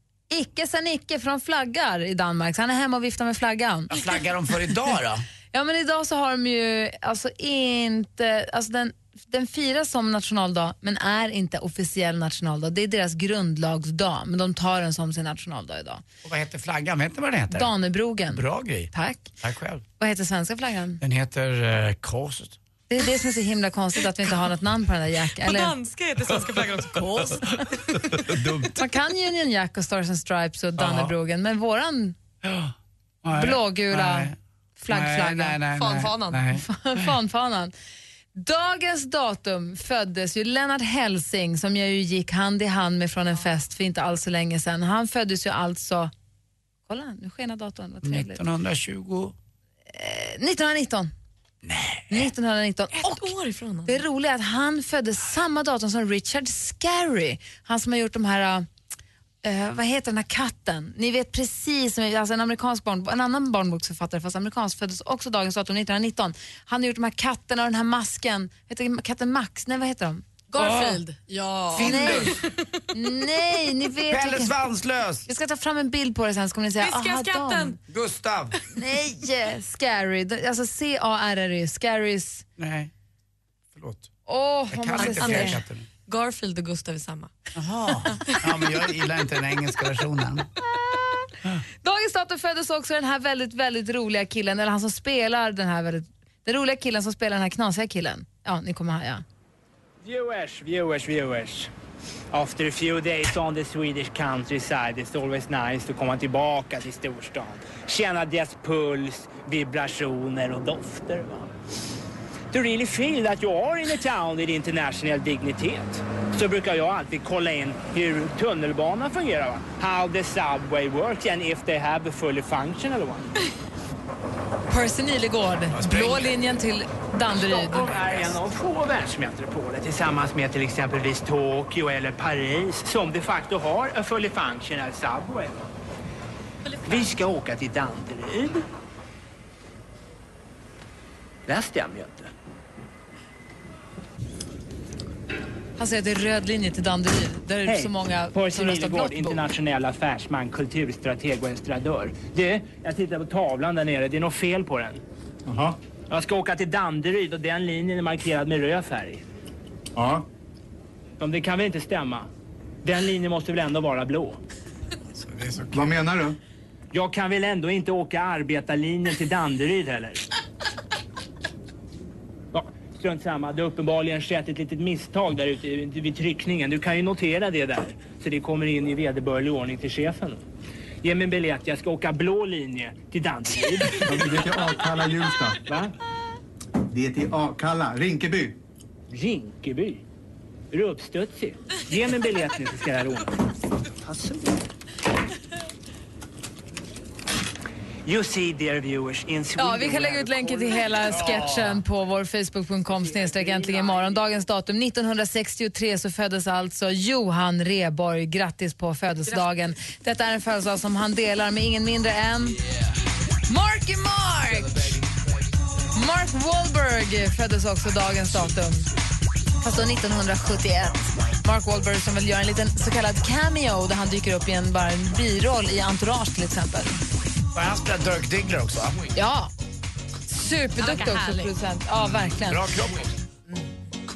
Icke sa Nicke från flaggar i Danmark. Så han är hemma och viftar med flaggan. Vad flaggar de för idag då? Ja, men idag så har de ju alltså inte... Alltså den, den firas som nationaldag, men är inte officiell nationaldag. Det är deras grundlagsdag, men de tar den som sin nationaldag idag. Och vad heter flaggan? Vet ni vad den heter? Danebrogen. Bra grej. Tack. Tack själv. Vad heter svenska flaggan? Den heter eh, korset. Det är det som är så himla konstigt, att vi inte har något namn på den där Jack. På Eller, danska heter svenska flaggan också kost. Dumt. man kan ju Union Jack och Stars and Stripes och Dannebrogen, men våran Nej. blågula Nej. flaggflagga. Nej, nej, nej, nej, Fanfanan. nej. Fanfanan. Dagens datum föddes ju Lennart Helsing som jag ju gick hand i hand med från en fest för inte alls så länge sedan. Han föddes ju alltså, kolla nu skenar datorn, vad trevligt. 1920. 1919. Nej. 1919. Och Ett år ifrån honom. det roliga är att han föddes samma datum som Richard Scarry, han som har gjort de här eh, vad heter den här katten? Ni vet precis, alltså en amerikansk barn, en annan barnboksförfattare fast amerikansk föddes också dagens datum 1919. Han har gjort de här katterna och den här masken, heter katten Max, nej vad heter de? Garfield. Ja. Nej, nej ni vet Pelle vilken. Svanslös! Vi ska ta fram en bild på det sen så kommer ni säga, Fiska aha, skatten. Gustav! de. Nej, Scary, De- alltså C-A-R-R-Y, Scarys, Nej. Förlåt. åh oh, Jag vad kan man ska inte fler se. katter. Garfield och Gustav är samma. Jaha. Ja, men jag gillar inte den engelska versionen. Dagens datum föddes också den här väldigt, väldigt roliga killen, eller han som spelar den här väldigt, den roliga killen som spelar den här knasiga killen. Ja, ni kommer här, ja. Viewers, viewers, viewers. After a few days on the Swedish countryside it's always nice att komma tillbaka till storstan. Känna dess puls, vibrationer och dofter. Va? To really feel that you are in a town with international dignitet så brukar jag alltid kolla in hur tunnelbanan fungerar. Va? How the subway works and if they have a fully functional one. Percy Nilegård, blå linjen till Danderyd. Stockholm är en av få världsmetropoler tillsammans med till exempelvis Tokyo eller Paris som de facto har a fully functional subway. Vi ska åka till Danderyd. Där stämmer ju inte. Han säger att det är röd linje till Danderyd. Där är det så många Paul som röstar Civilgård, blått bok. internationell affärsman, kulturstrateg och estradör. Du, jag tittar på tavlan där nere. Det är något fel på den. Jaha. Jag ska åka till Danderyd och den linjen är markerad med röd färg. Ja. Men det kan väl inte stämma? Den linjen måste väl ändå vara blå? Vad menar du? Jag kan väl ändå inte åka arbetarlinjen till Danderyd heller? Ja, strunt samma. Det har uppenbarligen skett ett litet misstag där ute vid tryckningen. Du kan ju notera det där. Så det kommer in i vederbörlig ordning till chefen. Ge mig en biljett. Jag ska åka blå linje till Danderyd. Ja, men Det är till Akalla Hjulsta. Va? Det är till Akalla, Rinkeby. Rinkeby? Är du uppstudsig? Ge mig en biljett nu så ska jag låna. You see dear viewers in Sweden Ja, vi kan lägga ut länken till hela sketchen på vår facebook.com snedstreck äntligen imorgon. Dagens datum 1963 så föddes alltså Johan Rheborg. Grattis på födelsedagen. Detta är en födelsedag som han delar med ingen mindre än Marky Mark! Mark Wahlberg föddes också dagens datum. Fast då 1971. Mark Wahlberg som vill göra en liten så kallad cameo där han dyker upp i en, bara en biroll i Entourage till exempel. Var han spelat Dirk Diggler också? va? Ja. Superduktig Han verkar också, härlig. producent. Ja, verkligen. Bra kropp också.